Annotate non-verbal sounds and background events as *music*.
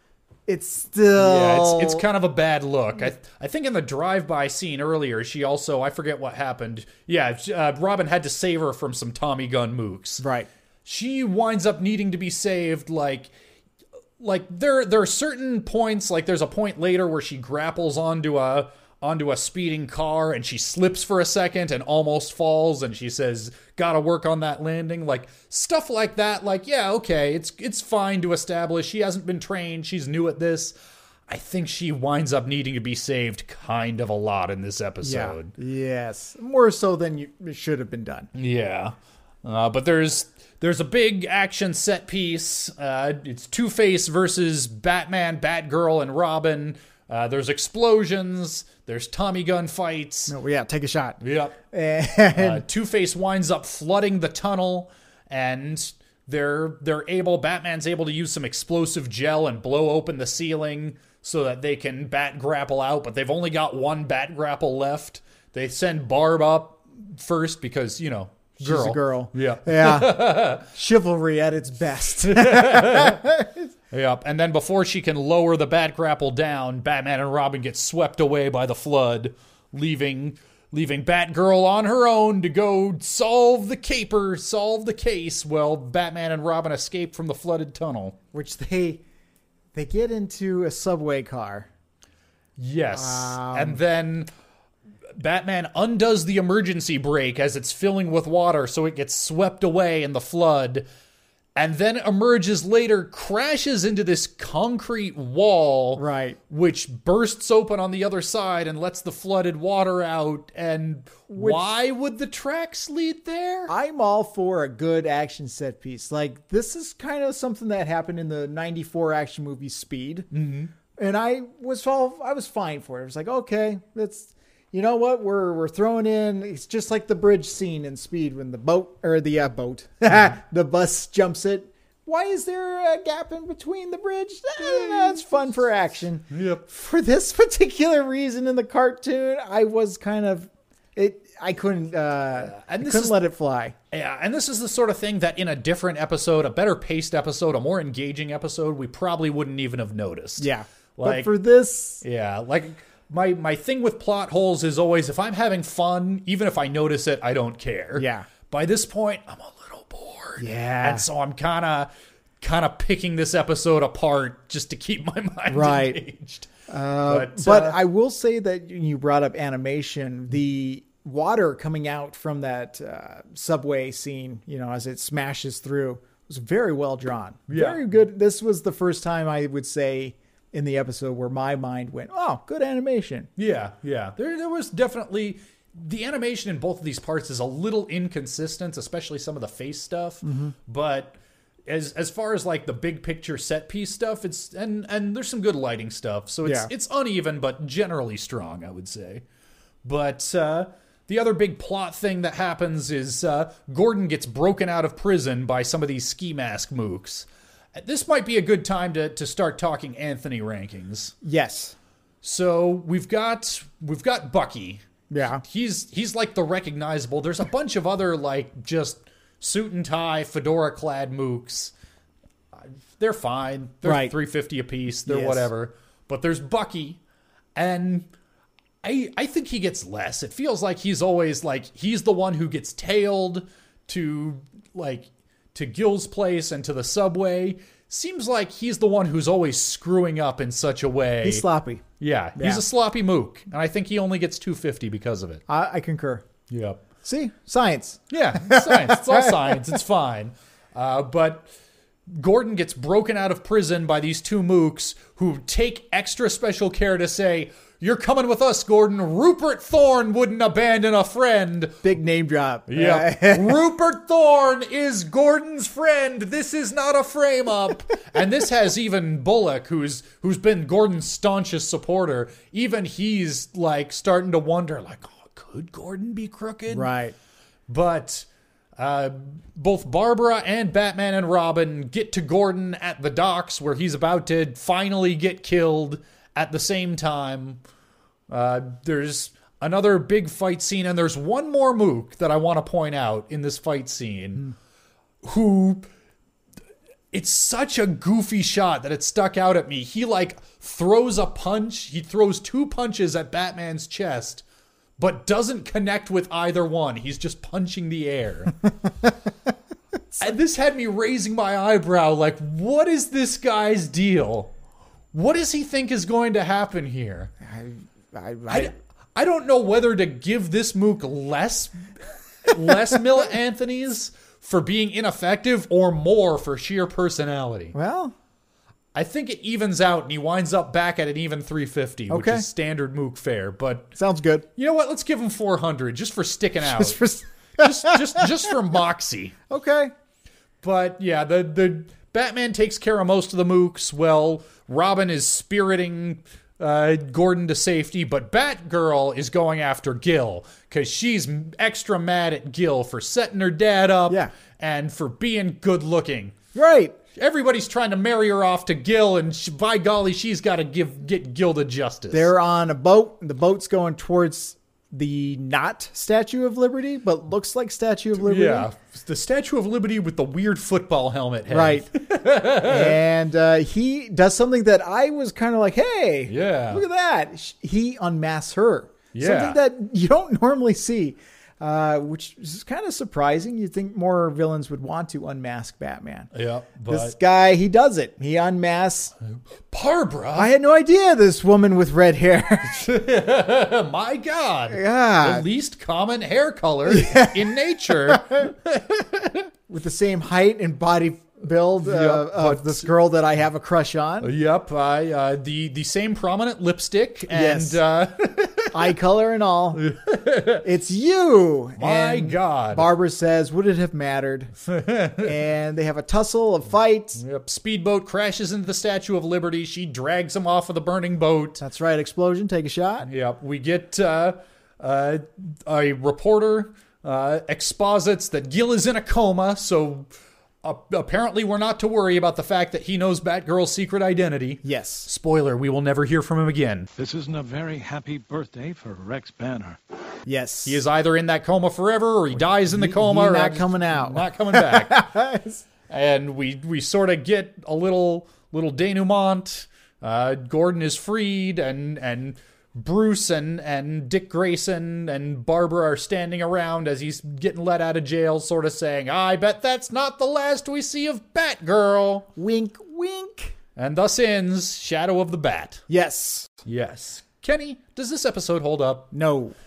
it's still Yeah, it's, it's kind of a bad look. I I think in the drive-by scene earlier, she also I forget what happened. Yeah, uh, Robin had to save her from some Tommy gun mooks. right. She winds up needing to be saved. Like, like there there are certain points. Like there's a point later where she grapples onto a onto a speeding car and she slips for a second and almost falls and she says gotta work on that landing like stuff like that like yeah okay it's it's fine to establish she hasn't been trained she's new at this I think she winds up needing to be saved kind of a lot in this episode. Yes. More so than you it should have been done. Yeah, uh, but there's there's a big action set piece. Uh, it's Two Face versus Batman, Batgirl, and Robin. Uh, there's explosions. There's Tommy gun fights. No, yeah, take a *laughs* shot. Yep. And Uh, Two Face winds up flooding the tunnel, and they're they're able. Batman's able to use some explosive gel and blow open the ceiling so that they can bat grapple out. But they've only got one bat grapple left. They send Barb up first because you know girl. she's a girl. Yeah. Yeah. Chivalry at *laughs* its best. Yep. And then before she can lower the bat grapple down, Batman and Robin get swept away by the flood. leaving leaving Batgirl on her own to go solve the caper, solve the case while Batman and Robin escape from the flooded tunnel. which they they get into a subway car. Yes. and then Batman undoes the emergency brake as it's filling with water, so it gets swept away in the flood. And then emerges later, crashes into this concrete wall, Right. Which bursts open on the other side and lets the flooded water out. And why would the tracks lead there? I'm all for a good action set piece. Like this is kind of something that happened in the '94 action movie Speed, mm-hmm. and I was all I was fine for it. I was like, okay, that's you know what we're we're throwing in. It's just like the bridge scene in Speed when the boat or the uh, boat *laughs* the bus jumps it. Why is there a gap in between the bridge? Ah, That's fun for action. Yep. For this *laughs* particular reason in the cartoon, I was kind of it. I couldn't. Uh, And I this couldn't is- let it fly. Yeah, and this is the sort of thing that in a different episode, a better paced episode, a more engaging episode, we probably wouldn't even have noticed. Yeah. Like- but for this, Yeah, like my my thing with plot holes is always if I'm having fun, even if I notice it, I don't care. Yeah. By this point, I'm a little bored. Yeah. And so I'm kind of kind of picking this episode apart just to keep my *laughs* mind Right. Uh, engaged. uh, but, I will say that you brought up animation. The water coming out from that uh, subway scene, you know, as it smashes through, was very well drawn. Yeah. Very good. This was the first time I would say in the episode where my mind went, "Oh, good animation." Yeah, yeah. There, there was definitely the animation in both of these parts is a little inconsistent, especially some of the face stuff. But as as far as like the big picture set piece stuff, it's and and there's some good lighting stuff. So it's Yeah. it's uneven, but generally strong, I would say. But uh, the other big plot thing that happens is uh, Gordon gets broken out of prison by some of these ski mask mooks. This might be a good time to, to start talking Anthony rankings. Yes. So we've got we've got Bucky. Yeah. He's he's like the recognizable. There's a bunch of other like just suit and tie, fedora clad mooks. They're fine. They're Right. 350 a piece. They're Yes. whatever. But there's Bucky and I I think he gets less. It feels like he's always like he's the one who gets tailed to like to Gill's place and to the subway. Seems like he's the one who's always screwing up in such a way. He's sloppy. Yeah, he's Yeah. a sloppy mook, and I think he only gets 250 because of it. I, I concur. Yep. See, science. Yeah, it's science. It's all science. It's fine. Uh, but Gordon gets broken out of prison by these two mooks who take extra special care to say, "You're coming with us, Gordon." Rupert Thorne wouldn't abandon a friend. Big name drop. *laughs* Yeah. Rupert Thorne is Gordon's friend. This is not a frame up. and this has even Bullock, who's who's been Gordon's staunchest supporter, even he's like starting to wonder, like, oh, could Gordon be crooked? right. But uh, both Barbara and Batman and Robin get to Gordon at the docks where he's about to finally get killed at the same time. Uh, there's another big fight scene, and there's one more mook that I want to point out in this fight scene who. It's such a goofy shot that it stuck out at me. He like throws a punch. He throws two punches at Batman's chest, but doesn't connect with either one. He's just punching the *laughs* air. and this had me raising my eyebrow like, what is this guy's deal? What does he think is going to happen here? I, I, I don't know whether to give this mook less *laughs* less Mila Anthony's for being ineffective or more for sheer personality. well, I think it evens out and he winds up back at an even 350, which Okay. is standard mook fare. But sounds good. you know what? Let's give him 400 just for sticking out. Just for, just, just just for moxie. *laughs* okay. But yeah, the the Batman takes care of most of the mooks. Well, Robin is spiriting uh, Gordon to safety, but Batgirl is going after Gil because she's m- extra mad at Gil for setting her dad up Yeah. and for being good looking. Right. Everybody's trying to marry her off to Gil, and sh by golly, she's got to give get Gil to justice. They're on a boat. and The boat's going towards the not Statue of Liberty, but looks like Statue of Liberty. yeah, the Statue of Liberty with the weird football helmet. Head. *laughs* Right. and uh, he does something that I was kind of like, hey, Yeah. look at that. Sh- He unmasks her. Yeah. Something that you don't normally see, uh, which is kind of surprising. You'd think more villains would want to unmask Batman. Yeah, This Uh, but guy, he does it. He unmasks. I Barbara, had no idea this woman with red hair. *laughs* my God, the yeah, least common hair color *laughs* in nature. with the same height and body build uh, Yep, of this girl that I have a *laughs* crush on, Yep, I uh, the the same prominent lipstick and Yes. uh, *laughs* eye color *laughs* and all. it's you. my And God, Barbara says, "Would it have *laughs* mattered?" and they have a tussle, a fight. yep. speedboat crashes into the Statue of Liberty. She drags him off of the burning boat. That's right, explosion. Take a shot. Yep, we get uh, uh, a reporter uh, exposits that Gil is in a coma, so uh, apparently we're not to worry about the fact that he knows Batgirl's secret identity. Yes. Spoiler: We will never hear from him again. This isn't a very happy birthday for Rex Banner. Yes. He is either in that coma forever, or he dies in the coma, he or not coming out. not coming *laughs* back. and we we sort of get a little little denouement. Uh, Gordon is freed, and and Bruce and and Dick Grayson and Barbara are standing around as he's getting let out of jail, sort of saying, "I bet that's not the last we see of Batgirl." Wink, wink. And thus ends Shadow of the Bat. Yes. Yes, Kenny, does this episode hold up? No.